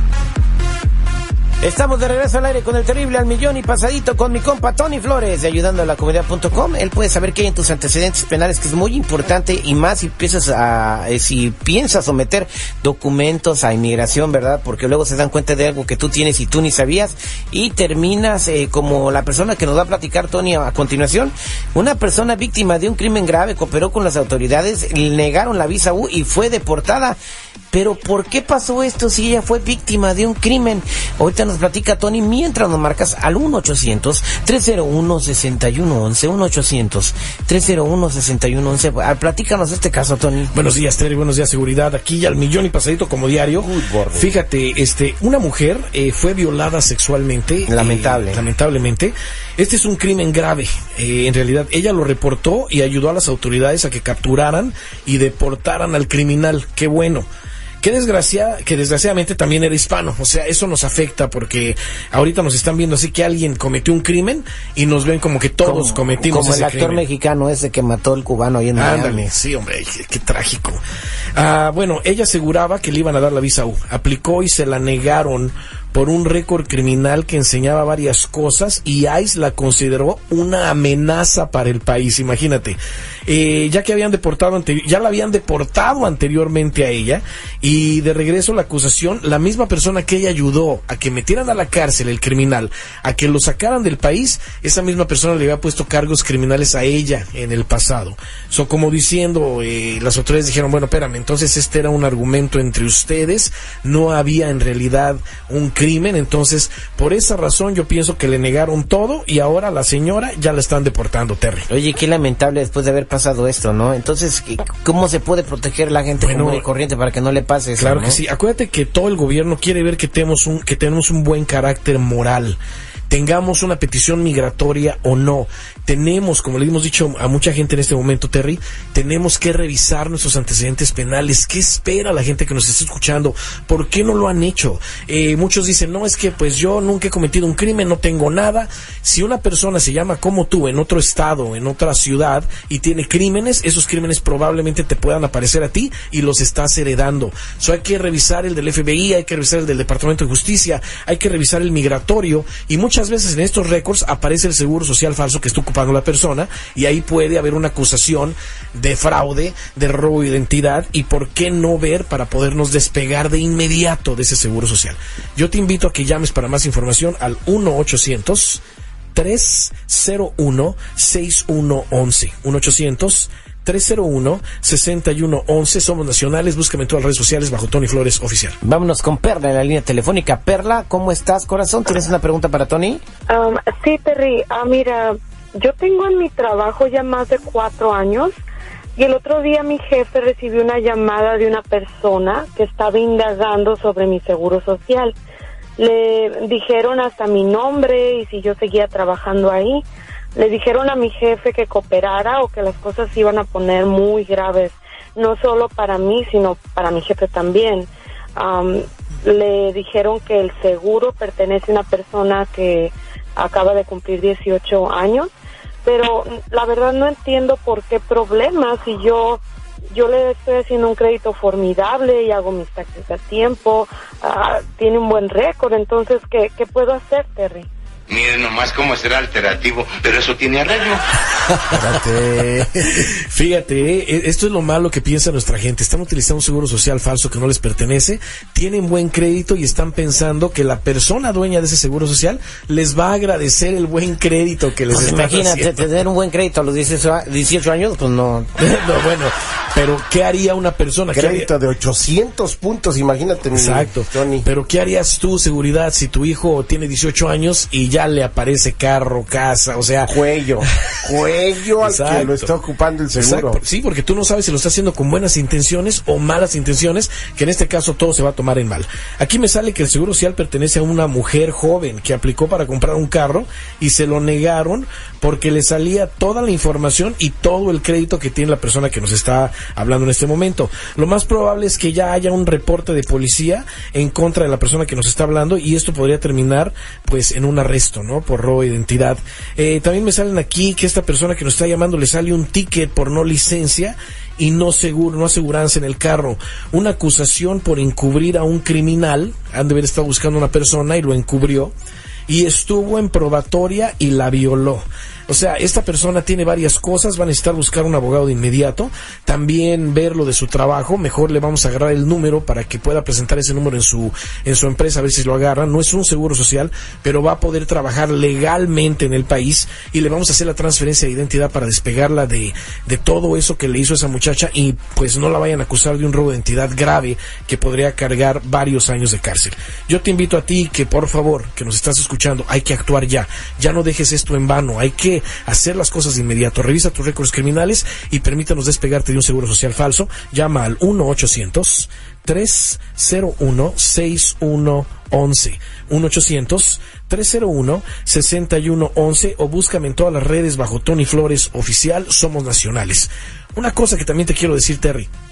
Estamos de regreso al aire con el terrible al millón y pasadito con mi compa Tony Flores de ayudando a la comunidad.com. Él puede saber qué hay en tus antecedentes penales, que es muy importante y más si piensas a, eh, si piensas someter documentos a inmigración, ¿verdad? Porque luego se dan cuenta de algo que tú tienes y tú ni sabías y terminas eh, como la persona que nos va a platicar Tony a, a continuación. Una persona víctima de un crimen grave cooperó con las autoridades, negaron la visa U y fue deportada. Pero ¿por qué pasó esto si ella fue víctima de un crimen? Ahorita nos platica Tony mientras nos marcas al 1-800-301-6111. 1-800-301-6111. Ah, Platícanos este caso, Tony. Buenos días, Terry. Buenos días, seguridad. Aquí al millón y pasadito como diario. Fíjate, este, una mujer eh, fue violada sexualmente. eh, Lamentable. lamentablemente. Este es un crimen grave. Eh, en realidad, ella lo reportó y ayudó a las autoridades a que capturaran y deportaran al criminal. Qué bueno. Qué desgracia, que desgraciadamente también era hispano. O sea, eso nos afecta porque ahorita nos están viendo así que alguien cometió un crimen y nos ven como que todos Como- cometimos Como ese el actor crimen. mexicano ese que mató el cubano ahí en Miami. Ándale, sí, hombre, qué, qué trágico. Ah, bueno, ella aseguraba que le iban a dar la visa U. Aplicó y se la negaron por un récord criminal que enseñaba varias cosas y ICE la consideró una amenaza para el país, imagínate. Eh, ya que habían deportado, ya la habían deportado anteriormente a ella y de regreso la acusación, la misma persona que ella ayudó a que metieran a la cárcel el criminal, a que lo sacaran del país, esa misma persona le había puesto cargos criminales a ella en el pasado. So, como diciendo, eh, las autoridades dijeron, bueno, espérame, entonces este era un argumento entre ustedes, no había en realidad un crimen, entonces por esa razón yo pienso que le negaron todo y ahora la señora ya la están deportando, Terry. Oye, qué lamentable después de haber pasado esto, ¿no? Entonces, ¿qué- ¿cómo se puede proteger la gente Bueno, común y corriente para que no le pase eso? Claro ¿no? que sí. Acuérdate que todo el gobierno quiere ver que tenemos un, que tenemos un buen carácter moral. Tengamos una petición migratoria o no. Tenemos, como le hemos dicho a mucha gente en este momento, Terry, tenemos que revisar nuestros antecedentes penales. ¿Qué espera la gente que nos está escuchando? ¿Por qué no lo han hecho? Eh, muchos dicen, no, es que pues yo nunca he cometido un crimen, no tengo nada. Si una persona se llama como tú en otro estado, en otra ciudad y tiene crímenes, esos crímenes probablemente te puedan aparecer a ti y los estás heredando. So hay que revisar el del FBI, hay que revisar el del Departamento de Justicia, hay que revisar el migratorio y muchas veces en estos récords aparece el seguro social falso que está ocupando la persona y ahí puede haber una acusación de fraude, de robo de identidad y por qué no ver para podernos despegar de inmediato de ese seguro social. Yo te invito a que llames para más información al 1 800 301 6111 1 800 301-6111. Somos nacionales. Búscame en todas las redes sociales bajo Tony Flores Oficial. Vámonos con Perla en la línea telefónica. Perla, ¿cómo estás, corazón? ¿Tienes una pregunta para Tony? Um, sí, Terry. Ah, mira, yo tengo en mi trabajo ya más de cuatro años y el otro día mi jefe recibió una llamada de una persona que estaba indagando sobre mi seguro social. Le dijeron hasta mi nombre y si yo seguía trabajando ahí. Le dijeron a mi jefe que cooperara o que las cosas se iban a poner muy graves, no solo para mí, sino para mi jefe también. Am, le dijeron que el seguro pertenece a una persona que acaba de cumplir 18 años, pero la verdad no entiendo por qué problemas si yo yo le estoy haciendo un crédito formidable y hago mis taxes a tiempo, ah, tiene un buen récord, entonces ¿qué, qué puedo hacer, Terry? Miren nomás cómo será alternativo, pero eso tiene arreglo. Fíjate, eh, esto es lo malo que piensa nuestra gente. Están utilizando un seguro social falso que no les pertenece, tienen buen crédito y están pensando que la persona dueña de ese seguro social les va a agradecer el buen crédito que les Pues están imagínate, haciendo. tener un buen crédito a los 18, a- 18 años, pues no. No, bueno, pero ¿qué haría una persona? ¿Qué haría- Crédito de 800 puntos, imagínate. mi Exacto. Tony. Pero ¿qué harías tú, seguridad, si tu hijo tiene 18 años y ya le aparece carro, casa, o sea... Cuello. Cuello al que lo está ocupando el seguro. Exacto. Sí, porque tú no sabes si lo está haciendo con buenas intenciones o malas intenciones, que en este caso todo se va a tomar en mal. Aquí me sale que el seguro social pertenece a una mujer joven que aplicó para comprar un carro y se lo negaron porque le salía toda la información y todo el crédito que tiene la persona que nos está hablando en este momento. Lo más probable es que ya haya un reporte de policía en contra de la persona que nos está hablando y esto podría terminar pues en un arresto, ¿no? Por robo de identidad. Eh, también me salen aquí que esta persona que nos está llamando le sale un ticket por no licencia y no seguro, no aseguranza en el carro. Una acusación por encubrir a un criminal, han de haber estado buscando a una persona y lo encubrió, y estuvo en probatoria y la violó. O sea, esta persona tiene varias cosas, va a necesitar buscar un abogado de inmediato, también ver lo de su trabajo, mejor le vamos a agarrar el número para que pueda presentar ese número en su, en su empresa, a ver si lo agarran. No es un seguro social, pero va a poder trabajar legalmente en el país y le vamos a hacer la transferencia de identidad para despegarla de, de todo eso que le hizo esa muchacha y pues no la vayan a acusar de un robo de identidad grave que podría cargar varios años de cárcel. Yo te invito a ti que por favor, que nos estás escuchando, hay que actuar ya. Ya no dejes esto en vano, hay que hacer las cosas de inmediato. Revisa tus récords criminales y permítanos despegarte de un seguro social falso. Llama al 1-800. 301 6111 1-800 301 6111 o búscame en todas las redes bajo Tony Flores Oficial, somos nacionales. Una cosa que también te quiero decir, Terry